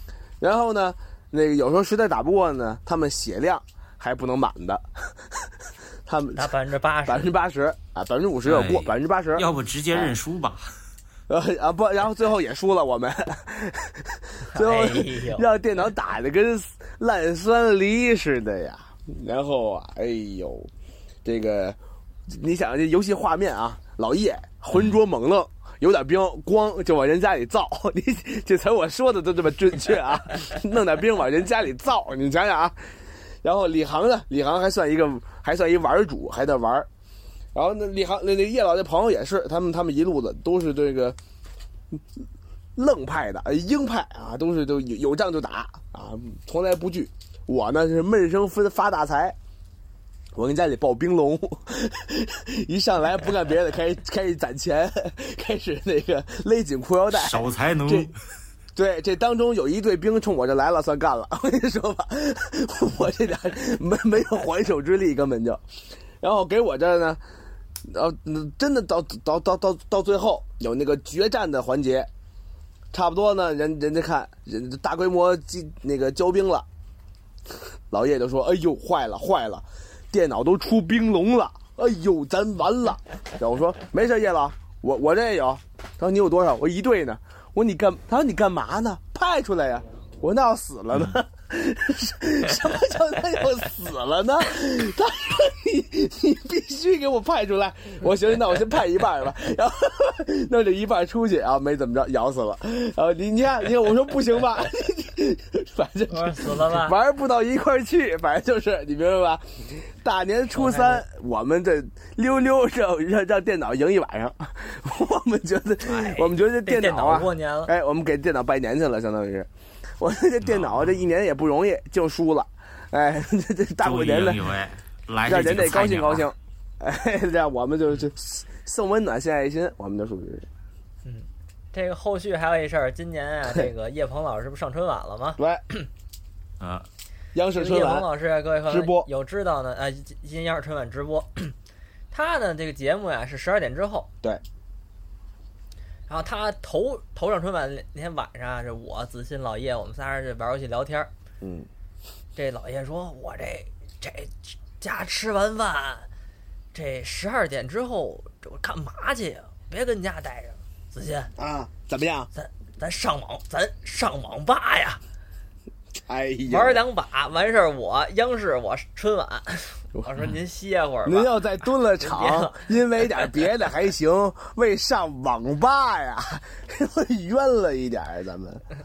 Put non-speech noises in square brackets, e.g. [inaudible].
然后呢，那个有时候实在打不过呢，他们血量还不能满的，他们拿百分之八百分十，之八十啊，百分之五十有过，哎百分之八十要不直接认输吧？呃啊不，然后最后也输了我们，最后哎呦 [laughs] 让电脑打的跟烂酸梨似的呀。然后啊，哎呦，这个你想这游戏画面啊，老叶浑浊猛愣。有点冰，咣就往人家里造， [laughs] 你这词儿我说的都这么准确啊！ [laughs] 弄点冰往人家里造，你想想啊。然后李航呢，李航还算一个，还算一玩儿主，还在玩儿。然后那李航那那叶老那朋友也是，他们他们一路子都是这个愣派的，呃，鹰派啊，都是都有有仗就打啊，从来不惧。我呢是闷声分发大财，我跟家里抱冰龙， [laughs] 一上来不干别的，开始开始攒钱，开始那个勒紧裤腰带，守财奴，这对，这当中有一队兵冲我这来了，算干了。 [laughs] 我跟你说吧，我这点儿没没有还手之力，根本就。然后给我这儿呢，呃，嗯真的到到到到到最后有那个决战的环节，差不多呢，人人家看人大规模进那个交兵了，老叶就说：“哎呦，坏了坏了，电脑都出冰龙了，哎呦，咱完了。”然后我说：“没事，叶老，我我这也有。”他说：“你有多少？”我一对呢。我说：“你干？”他说：“你干嘛呢？派出来呀、我说：“那要死了呢？”什么叫那要死了呢？他说你 [laughs] 你必须给我派出来。我说行，那我先派一半吧。然后 [laughs] 弄这一半出去啊，没怎么着，咬死了。然后你你看你看，我说不行吧， [laughs] 反正我说死了吧？玩不到一块儿去， [laughs] 反正就是你明白吧？大年初三，我们这溜溜让让让电脑赢一晚上， [laughs] 我们觉得、哎我们觉得被这电脑啊，过年了，哎，我们给电脑拜年去了，相当于是。 [laughs] 我说这电脑这一年也不容易，就输了。哎， [laughs] 这这大过终于年的赢一回，来让这人几个得高菜兴鸟啊高兴。 [laughs] 哎，这样我们就是送温暖献爱心，我们就属于是。这个后续还有一事儿，今年 [laughs] 啊，这个叶鹏老师不上春晚了吗？来，啊！央视这个春叶鹏晚老师啊，各位可能直播有知道呢，啊，今今天是春晚直播，他呢这个节目呀、是十二点之后，对。然后他头头上春晚那天晚上啊，是我子欣老叶，我们仨人就玩游戏聊天儿嗯，这老叶说：“我这这家吃完饭，这十二点之后这我干嘛去呀？别跟家待着，子欣，啊，怎么样？咱咱上网，咱上网吧呀。”哎呀，玩两把，完事儿我央视我春晚，我说您歇会儿吧。您要再蹲了别场了，因为点别的还行，为上网吧呀， [laughs] 冤了一点儿咱们。